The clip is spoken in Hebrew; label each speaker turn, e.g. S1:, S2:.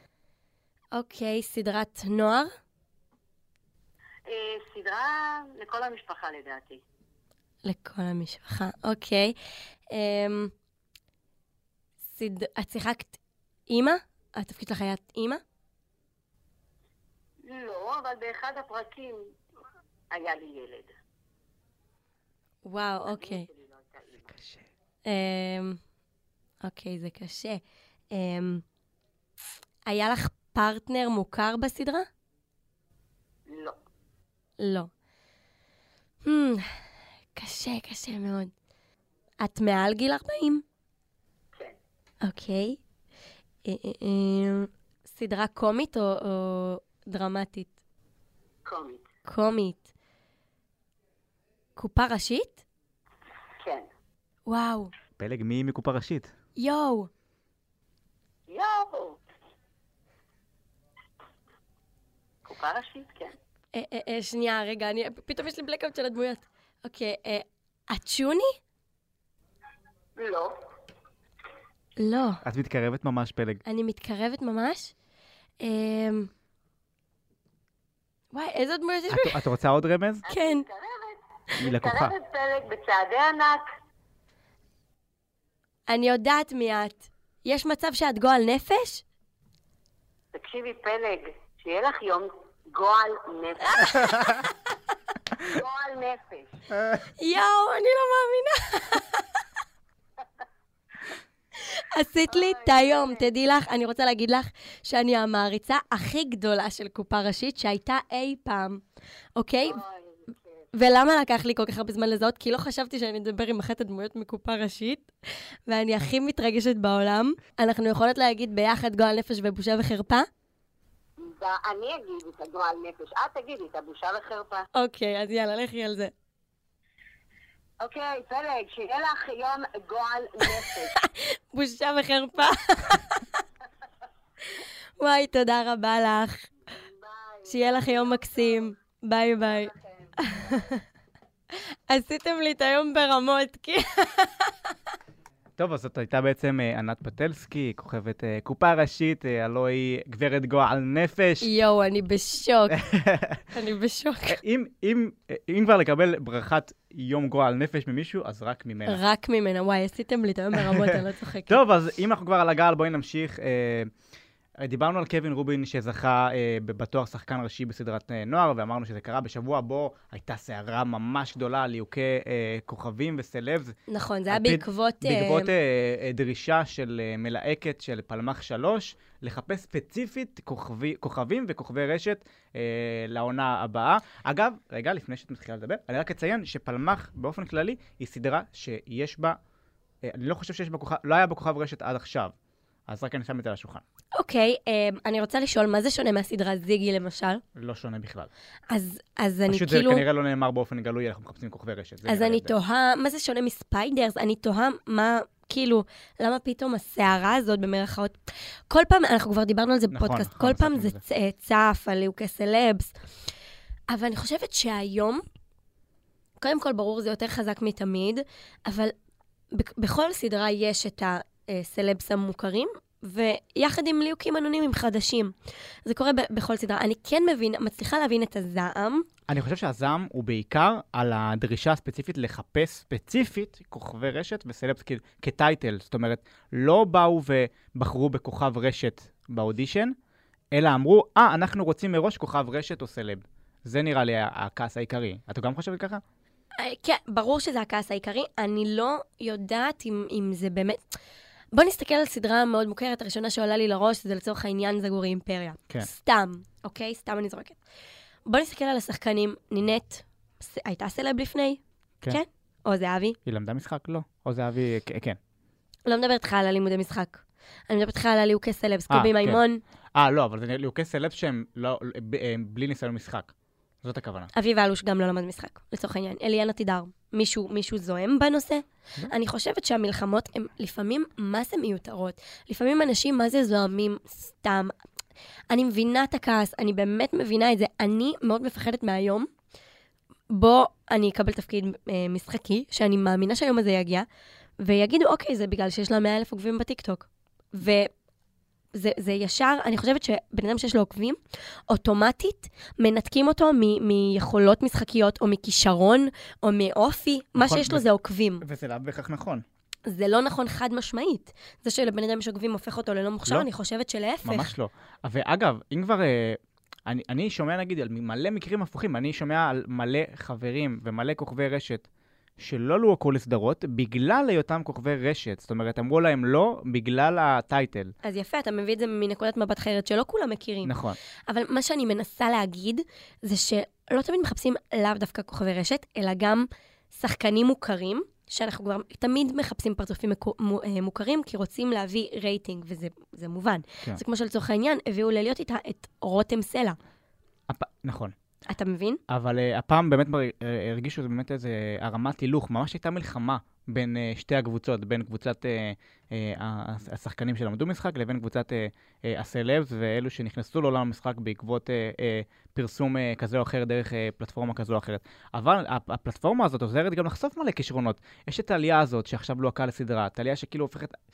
S1: אוקיי, סדרת נוער?
S2: אה, סדרה לכל המשפחה לדעתי.
S1: לכל המשפחה, אוקיי. אמ, סד... את שיחקת אימא? התפקיד שלך היה אימא?
S2: לא, אבל באחד הפרקים היה לי ילד.
S1: וואו, אוקיי.
S2: שלי לא הייתה אימא.
S1: אמ, אוקיי, זה קשה. אמ, היה לך פרטנר מוכר בסדרה?
S2: לא.
S1: לא. Hmm, קשה, קשה מאוד. את מעל גיל 40?
S2: כן.
S1: אוקיי. אה, אה, אה, סדרה קומית או, או דרמטית?
S2: קומית.
S1: קומית. קופה ראשית?
S2: כן.
S1: וואו.
S3: פלג, מי מקופה ראשית?
S1: יואו.
S2: יואו! קופה ראשית, כן.
S1: אה, אה, אה, שנייה, רגע, אני... פתאום יש לי בלקאוט של הדמויות. אוקיי, אה, את שוני?
S2: לא.
S1: לא.
S3: את מתקרבת ממש, פלג.
S1: אני מתקרבת ממש. אמ, וואי, איזה דמויות יש
S3: את- את רוצה עוד רמז?
S1: כן.
S2: מתקרבת.
S3: היא לקוחה.
S2: מתקרבת פרק בצעדי ענק.
S1: אני יודעת מי את. יש מצב שאת גועל נפש?
S2: תקשיבי, פלג, שיהיה לך יום גועל נפש. גועל נפש.
S1: יואו, אני לא מאמינה. עשית לי את היום, תדעי לך, אני רוצה להגיד לך שאני המעריצה הכי גדולה של קופה ראשית שהייתה אי פעם, אוקיי?
S2: אוי, איזה כיף.
S1: ולמה לקח לי כל כך הרבה זמן לזהות? כי לא חשבתי שאני אדבר עם אחת הדמויות מקופה ראשית, ואני הכי מתרגשת בעולם. אנחנו יכולות להגיד ביחד גועל נפש ובושה וחרפה?
S2: אני אגיד את הגועל נפש, את תגידי את הבושה וחרפה.
S1: אוקיי, אז יאללה, לכי על זה.
S2: אוקיי, פלג, שיהיה לך יום גועל נפש.
S1: בושה וחרפה. וואי, תודה רבה לך. שיהיה לך יום מקסים. ביי ביי. עשיתם לי את היום ברמות, כי...
S3: טוב, אז זאת הייתה בעצם אה, ענת פטלסקי, כוכבת אה, קופה ראשית, אה, הלוא היא גברת גועל נפש.
S1: יואו, אני בשוק. אני בשוק.
S3: אם, אם, אה, אם כבר לקבל ברכת יום גועל נפש ממישהו, אז רק ממנה.
S1: רק ממנה. וואי, עשיתם לי את היום ברמות, אני לא צוחקת.
S3: טוב, אז אם אנחנו כבר על הגל, בואי נמשיך. אה, אה, דיברנו על קווין רובין שזכה אה, ב- בתואר שחקן ראשי בסדרת אה, נוער, ואמרנו שזה קרה בשבוע בו הייתה סערה ממש גדולה על ליהוקי אה, כוכבים וסלבס.
S1: נכון, זה היה
S3: על פי-
S1: בעקבות... אה,
S3: בעקבות אה, אה, דרישה של אה, מלהקת של פלמח 3 לחפש ספציפית כוכבי, כוכבים וכוכבי רשת אה, לעונה הבאה. אגב, רגע, לפני שאת מתחילה לדבר, אני רק אציין שפלמח באופן כללי היא סדרה שיש בה, אה, אני לא חושב שיש בה כוכב, לא היה בה כוכב רשת עד עכשיו. אז רק אני שם את זה על השולחן.
S1: אוקיי, אה, אני רוצה לשאול, מה זה שונה מהסדרה זיגי, למשל?
S3: לא שונה בכלל.
S1: אז אז אני
S3: פשוט
S1: כאילו...
S3: זה כנראה לא נאמר באופן גלוי, אנחנו מחפשים כוכבי רשת. זה
S1: אז
S3: נראה
S1: אני
S3: ההבדל.
S1: תוהה, מה זה שונה מספיידרס? אני תוהה מה, כאילו, למה פתאום הסערה הזאת, במרכאות, כל פעם, אנחנו כבר דיברנו על זה
S3: נכון,
S1: בפודקאסט,
S3: נכון,
S1: כל פעם זה
S3: עסקנו
S1: צ- צף על ליהוקי סלבס, אבל אני חושבת שהיום, קודם כל, ברור, זה יותר חזק מתמיד, אבל בכ- בכל סדרה יש את הסלבס המוכרים, ויחד עם ליהוקים אנונימיים חדשים. זה קורה ב- בכל סדרה. אני כן מבינה, מצליחה להבין את הזעם.
S3: אני חושב שהזעם הוא בעיקר על הדרישה הספציפית לחפש ספציפית כוכבי רשת וסלבס כ- כטייטל. זאת אומרת, לא באו ובחרו בכוכב רשת באודישן, אלא אמרו, אה, אנחנו רוצים מראש כוכב רשת או סלב. זה נראה לי ה- הכעס העיקרי. אתה גם חושבת ככה?
S1: אה, כן, ברור שזה הכעס העיקרי. אני לא יודעת אם, אם זה באמת... בוא נסתכל על סדרה מאוד מוכרת, הראשונה שעולה לי לראש, זה לצורך העניין זגורי אימפריה.
S3: כן.
S1: סתם, אוקיי? סתם אני זורקת. בוא נסתכל על השחקנים. נינט, ס... הייתה סלב לפני?
S3: כן.
S1: או זהבי?
S3: היא למדה משחק? לא. או זהבי, כ- כן.
S1: לא מדברת איתך על הלימודי משחק. אני מדברת איתך על הליהוקי סלבס,
S3: אה,
S1: קובי
S3: כן.
S1: מימון.
S3: אה, לא, אבל זה לוקי סלב שהם לא, ב- אה, בלי ניסיון משחק. זאת הכוונה.
S1: אביב אלוש גם לא למד משחק, לצורך העניין. אליאנה תידר, מישהו, מישהו זועם בנושא? אני חושבת שהמלחמות הן לפעמים מה זה מיותרות. לפעמים אנשים מה זה זועמים סתם. אני מבינה את הכעס, אני באמת מבינה את זה. אני מאוד מפחדת מהיום בו אני אקבל תפקיד אה, משחקי, שאני מאמינה שהיום הזה יגיע, ויגידו, אוקיי, זה בגלל שיש לה 100 אלף עוקבים בטיקטוק. וזה זה ישר, אני חושבת שבן אדם שיש לו עוקבים, אוטומטית מנתקים אותו מ- מיכולות משחקיות, או מכישרון, או מאופי. מה
S3: נכון,
S1: שיש לו
S3: וזה-
S1: זה עוקבים.
S3: וזה לא בהכרח נכון.
S1: זה לא נכון חד משמעית. זה שלבן אדם יש עוקבים הופך אותו ללא מוכשר,
S3: לא.
S1: אני חושבת שלהפך.
S3: ממש לא. ואגב, אם כבר... אה, אני, אני שומע, נגיד, על מלא מקרים הפוכים. אני שומע על מלא חברים ומלא כוכבי רשת שלא לוהקו לסדרות בגלל היותם כוכבי רשת. זאת אומרת, אמרו להם לא בגלל הטייטל.
S1: אז יפה, אתה מביא את זה מנקודת מבט אחרת שלא כולם מכירים.
S3: נכון.
S1: אבל מה שאני מנסה להגיד, זה שלא תמיד מחפשים לאו דווקא כוכבי רשת, אלא גם שחקנים מוכרים, שאנחנו כבר תמיד מחפשים פרצופים מקו- מו- אה, מוכרים, כי רוצים להביא רייטינג, וזה זה מובן.
S3: כן.
S1: זה כמו שלצורך העניין, הביאו ללהיות איתה את רותם סלע.
S3: הפ... נכון.
S1: אתה מבין?
S3: אבל uh, הפעם באמת מר- אה, הרגישו זה באמת איזה הרמת הילוך, ממש הייתה מלחמה בין uh, שתי הקבוצות, בין קבוצת uh, uh, השחקנים שלמדו משחק לבין קבוצת uh, uh, הסלבס ואלו שנכנסו לעולם המשחק בעקבות uh, uh, פרסום uh, כזה או אחר דרך uh, פלטפורמה כזו או אחרת. אבל הפ- הפלטפורמה הזאת עוזרת גם לחשוף מלא כישרונות. יש את העלייה הזאת שעכשיו לוהקה לסדרה, טליה שכאילו הופכת